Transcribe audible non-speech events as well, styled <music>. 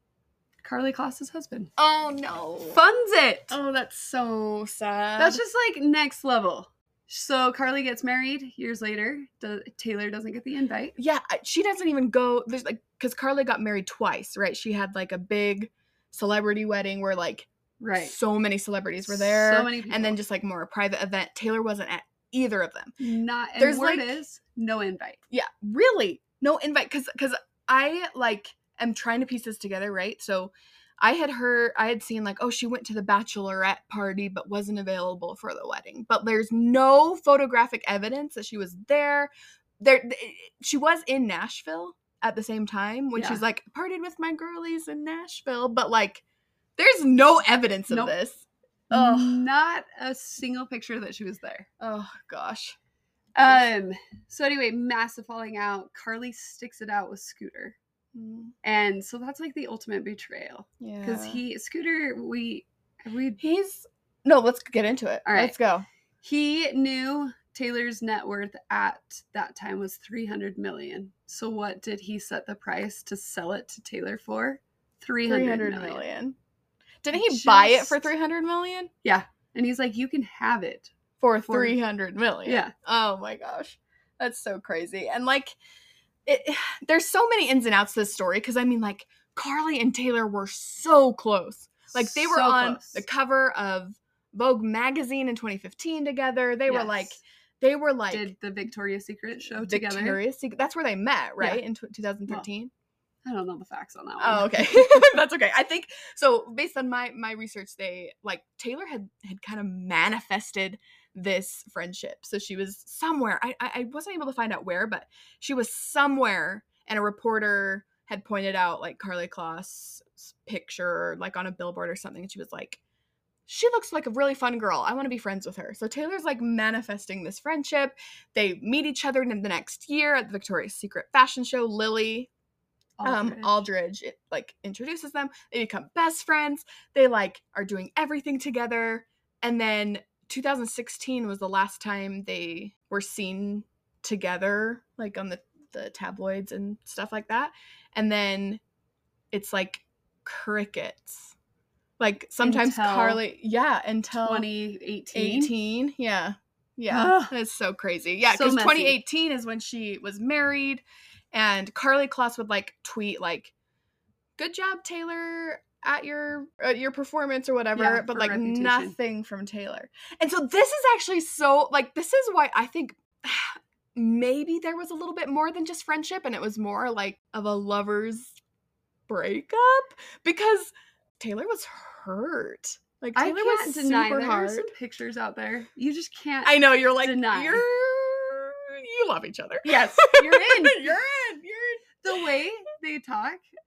Carly Kloss's husband. Oh no. Funds it. Oh, that's so sad. That's just like next level. So Carly gets married years later. Do- Taylor doesn't get the invite. yeah I- she doesn't even go there's like because carla got married twice right she had like a big celebrity wedding where like Right. so many celebrities were there So many people. and then just like more a private event taylor wasn't at either of them not and There's, there's word like- is no invite yeah really no invite because because i like am trying to piece this together right so i had heard i had seen like oh she went to the bachelorette party but wasn't available for the wedding but there's no photographic evidence that she was there there th- eh, she was in nashville at the same time when Yeah. she's like partied with my girlies in nashville but like there's no evidence of Nope. this oh not a single picture that she was there oh gosh um so anyway massive falling out carly sticks it out with scooter and so that's like the ultimate betrayal Mm, yeah because he scooter we we he's no let's get into it All right. let's go he knew Taylor's net worth at that time was 300 million. So what did he set the price to sell it to Taylor for? 300, 300 million. million. Didn't he buy it for Just- 300 million? And he's like, "You can have it." For For- 300 million. Yeah. Oh my gosh. That's so crazy. And like it <sighs> there's so many ins and outs to this story cuz I mean like Carly and Taylor were so close. Like they were So on close. the cover of Vogue magazine in 2015 together. They were like Yes. they were like did the Victoria's Secret show together. Victoria's Secret. That's where they met, right? In tw 2013. I don't know the facts on that one. Oh, <laughs> okay. <laughs> That's okay. I think so. Based on my my research, they like Taylor had had kind of manifested this friendship. So she was somewhere. I I I wasn't able to find out where, but she was somewhere, and a reporter had pointed out like Carly Kloss' picture, like on a billboard or something, and she was like. She looks like a really fun girl. I want to be friends with her. So Taylor's like manifesting this friendship. They meet each other in the next year at the Victoria's Secret fashion show. Lily, um Aldridge. Aldridge it, like introduces them. They become best friends. They like are doing everything together. And then 2016 was the last time they were seen together like on the the tabloids and stuff like that. And then it's like crickets. Like sometimes Until Carly yeah, until 2018. 18 yeah yeah Ugh. that's so crazy yeah So because messy. 2018 is when she was married and carly kloss would like tweet like good job taylor at your at your performance or whatever Yeah, but for like reputation. nothing from taylor and so this is actually so like this is why i think <sighs> maybe there was a little bit more than just friendship and it was more like of a lover's breakup because taylor was hurt like I taylor can't was deny super there are hard some pictures out there. You just can't. I know you're like deny. you're you love each other. yes, <laughs> you're <laughs> in. you're in. You're in. the way they talk.